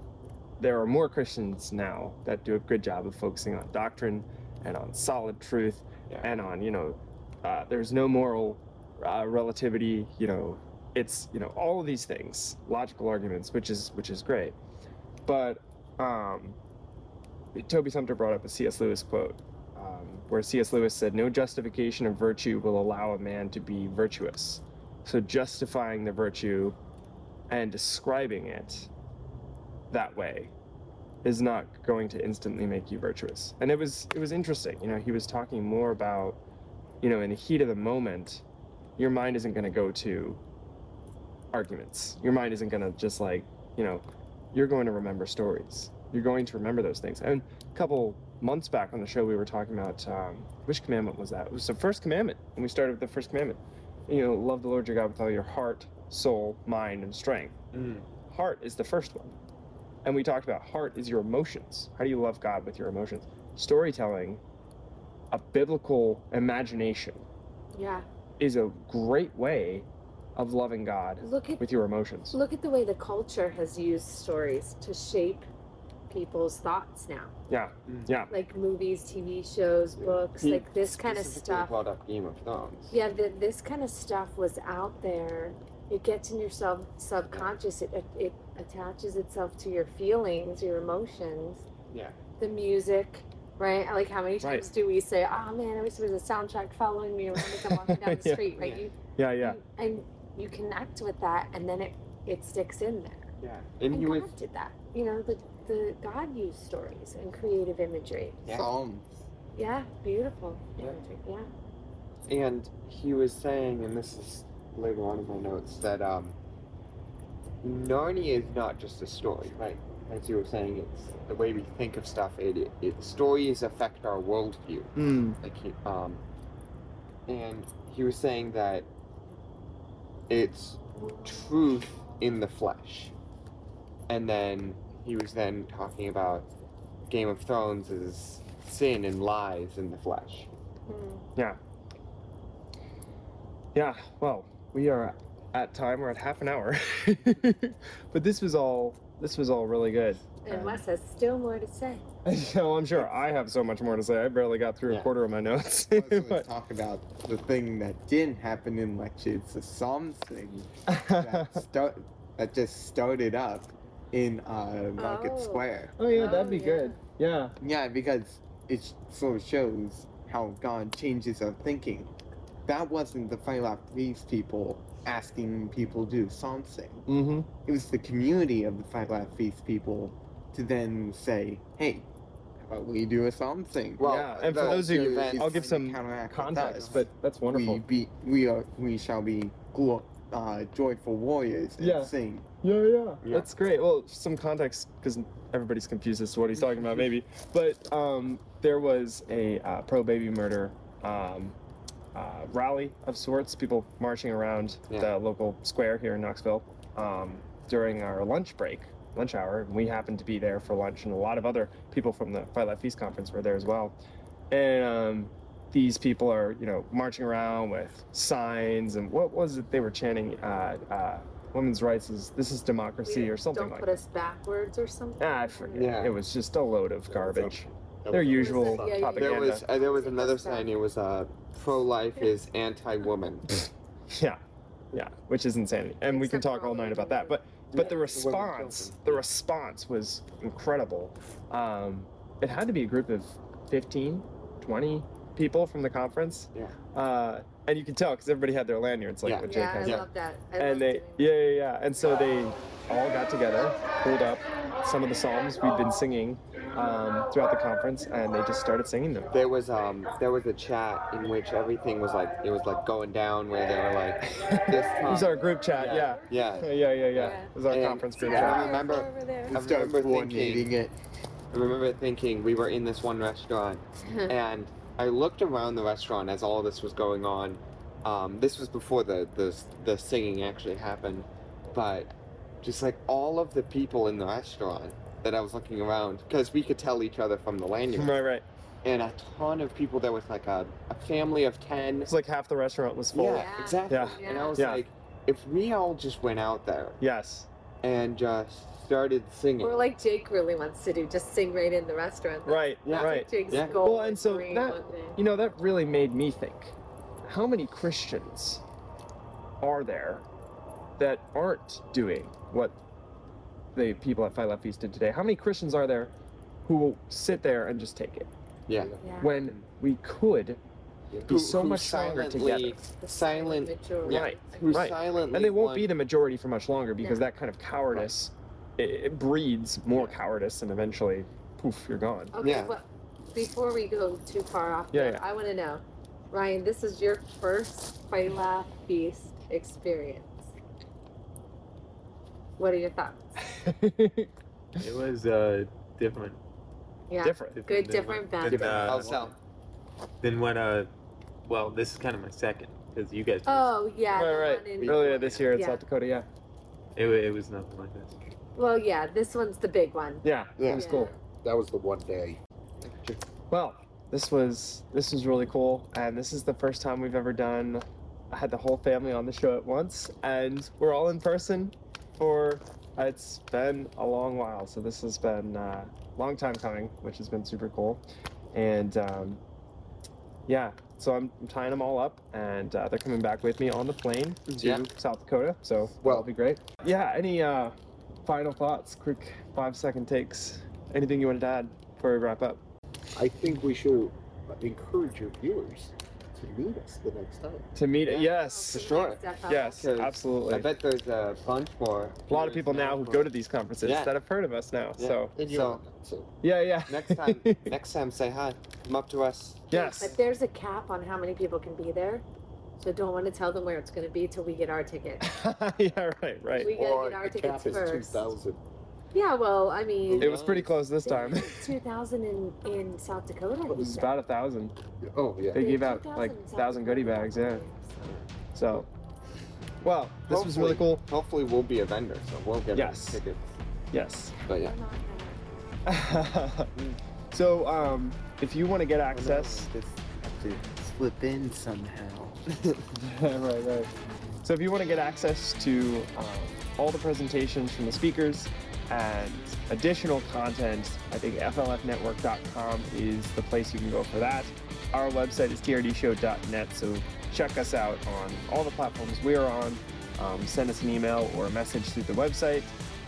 There are more Christians now that do a good job of focusing on doctrine and on solid truth Yeah. and on you know uh, there's no moral uh, relativity you know it's you know all of these things logical arguments which is which is great but um, toby sumter brought up a cs lewis quote um, where cs lewis said no justification of virtue will allow a man to be virtuous so justifying the virtue and describing it that way is not going to instantly make you virtuous. And it was it was interesting. You know, he was talking more about, you know, in the heat of the moment, your mind isn't going to go to arguments. Your mind isn't going to just like, you know, you're going to remember stories. You're going to remember those things. And a couple months back on the show, we were talking about um, which commandment was that? It was the first commandment, and we started with the first commandment. You know, love the Lord your God with all your heart, soul, mind, and strength heart is the first one. And we talked about heart is your emotions. How do you love God with your emotions? Storytelling, a biblical imagination Yeah. is a great way of loving God Look at with your emotions. look at the way the culture has used stories to shape people's thoughts now. Yeah, Mm. yeah. Like movies, TV shows, books, He like this kind of Mm. specifically stuff. Brought up Game of Thrones. Yeah, the, this kind of stuff was out there. It gets in your sub- subconscious. It, it it attaches itself to your feelings, your emotions. Yeah. The music, right? Like how many Right. times do we say, "Oh man, I wish there was a soundtrack following me around as I'm walking down the Yeah. street," right? Yeah. You, Yeah, yeah. you- and you connect with that, and then it it sticks in there. Yeah. And And he God was did that. You know, the, the God used stories and creative imagery. Yeah. Psalms. Yeah, beautiful Yeah. imagery. Yeah. and he was saying, and this is later on in my notes, that um, Narnia is not just a story, right? As you were saying, it's the way we think of stuff. It, it, it stories affect our worldview. Mm, like he, um, and he was saying that it's truth in the flesh, and then he was then talking about Game of Thrones is sin and lies in the flesh. Mm. yeah. Well, we are at time. We're at half an hour. but this was all this was all really good. And Um, Wes has still more to say. So I'm sure I have so much more to say. I barely got through a Yeah. quarter of my notes. Let's really But- talk about the thing that didn't happen in lectures, the Psalms thing oh, that, sta- that just started up in uh, Market Oh. Square. oh yeah, Oh, that'd be yeah. good. Yeah. Yeah, because it sh- sort of shows how God changes our thinking. That wasn't the Philops these people asking people to do Psalm sing. Mm-hmm. It was the community of the Philops these people to then say, hey, how about we do a Psalm sing? Well, Yeah, and for the- those who- the event- I'll give some counteract Context, that. but that's wonderful. We be we are we shall be glo- uh, joyful warriors and Yeah. sing. Yeah, yeah, Yeah. That's great. Well, some context because everybody's confused as to what he's talking about, maybe. But um, there was a uh, pro baby murder um, uh, rally of sorts. People marching around Yeah. the local square here in Knoxville um, during our lunch break, lunch hour, and we happened to be there for lunch, and a lot of other people from the Fight Left Feast conference were there as well. And um, these people are, you know, marching around with signs and what was it they were chanting? Uh, uh, women's rights is this is democracy We or something Don't like put that. us backwards or something. Ah, I forget. Yeah. It was just a load of garbage. That Their was- usual Yeah, yeah, yeah. propaganda. There was uh, there was Take another us back. sign. It was uh, pro life is anti woman. Yeah, yeah, which is insanity, and we can Except for talk all all the night about women that. who- But but Yeah, the the women response, children. the response was incredible. Um, it had to be a group of 15, 20 people from the conference. Yeah. Uh, and you can tell because everybody had their lanyards, like Yeah. what Jake Yeah, I has. Yeah. love that. I love And they, doing that. yeah, yeah, yeah. And so they all got together, pulled up some of the psalms we've been singing um, throughout the conference, and they just started singing them. There was um there was a chat in which everything was like it was like going down where they were like this It time. was our group chat, yeah. yeah. Yeah, yeah, yeah. Yeah. It was our And- conference group Yeah, I chat. Over remember- there, over there. I Start remember coordinating it. I remember thinking we were in this one restaurant and I looked around the restaurant as all this was going on. Um, this was before the, the the singing actually happened, but just like all of the people in the restaurant that I was looking around because we could tell each other from the lanyard, Right, right. and a ton of people. There was like a, a family of ten. It's like half the restaurant was full. Yeah, Yeah. exactly. Yeah. And I was Yeah. like, if we all just went out there Yes. and just started singing. Or like Jake really wants to do, just sing right in the restaurant. Right, Yeah. right. Jake's Yeah. goal Well, and is so green that- one day. You know, that really made me think how many Christians are there that aren't doing what the people at Phi Left Feast did today? How many Christians are there who will sit there and just take it yeah. Yeah. when we could be Who- so who much stronger silently- together? The silent- majority. Yeah. Right, Who right. silently And they won't want- be the majority for much longer because that kind of cowardice it, it breeds more cowardice and eventually poof you're gone. Okay, Yeah. well, before we go too far off, Yeah, there, yeah. I want to know, Ryan, this is your first Fela Feast experience. What are your thoughts? It was uh, different. Yeah. Different. Good, than different what- background. Than, uh, I'll sell. than what, uh, well, this is kind of my second because you guys. Oh yeah. the right, one right. in- Earlier this year in Yeah. South Dakota, yeah. It, wa- it was nothing like this. Well, yeah, this one's the big one. Yeah, Yeah. it was cool. That was the one day. Well, this was this was really cool, and this is the first time we've ever done. I had the whole family on the show at once, and we're all in person. For it's been a long while, so this has been uh, long time coming, which has been super cool, and um, yeah. So I'm, I'm tying them all up, and uh, they're coming back with me on the plane to Yeah. South Dakota. So Well- that'll be great. Yeah. Any uh, final thoughts? Quick five second takes. Anything you wanted to add before we wrap up? I think we should encourage your viewers to meet us the next time. To meet Yeah. yes. For sure. Step up. um, Yes, Because absolutely. I bet there's a bunch more. a lot of people now who go to these conferences Yeah. that have heard of us now. Yeah. So And you So- are not, so yeah, yeah. next time, next time, say hi. Come up to us. yes. But there's a cap on how many people can be there, so don't want to tell them where it's going to be till we get our ticket. yeah. Right. Right. We got to or get our the cap tickets is two first. thousand. Yeah, well, I mean, It was pretty close this time. It Two thousand in in South Dakota. I was think. about a thousand. Oh yeah. They Yeah, gave out 2,000 like in South thousand goodie Dakota. bags. Yeah. So, well, this was really Hopefully- cool. Hopefully, we'll be a vendor, so we'll get Yes. tickets. Yes. But yeah. uh, so, um, if you want to get access Just have to slip in somehow. right, right. So if you want to get access to um, all the presentations from the speakers and additional content, I think flfnetwork.com is the place you can go for that. Our website is trdshow.net, so check us out on all the platforms we are on. Um, send us an email or a message through the website.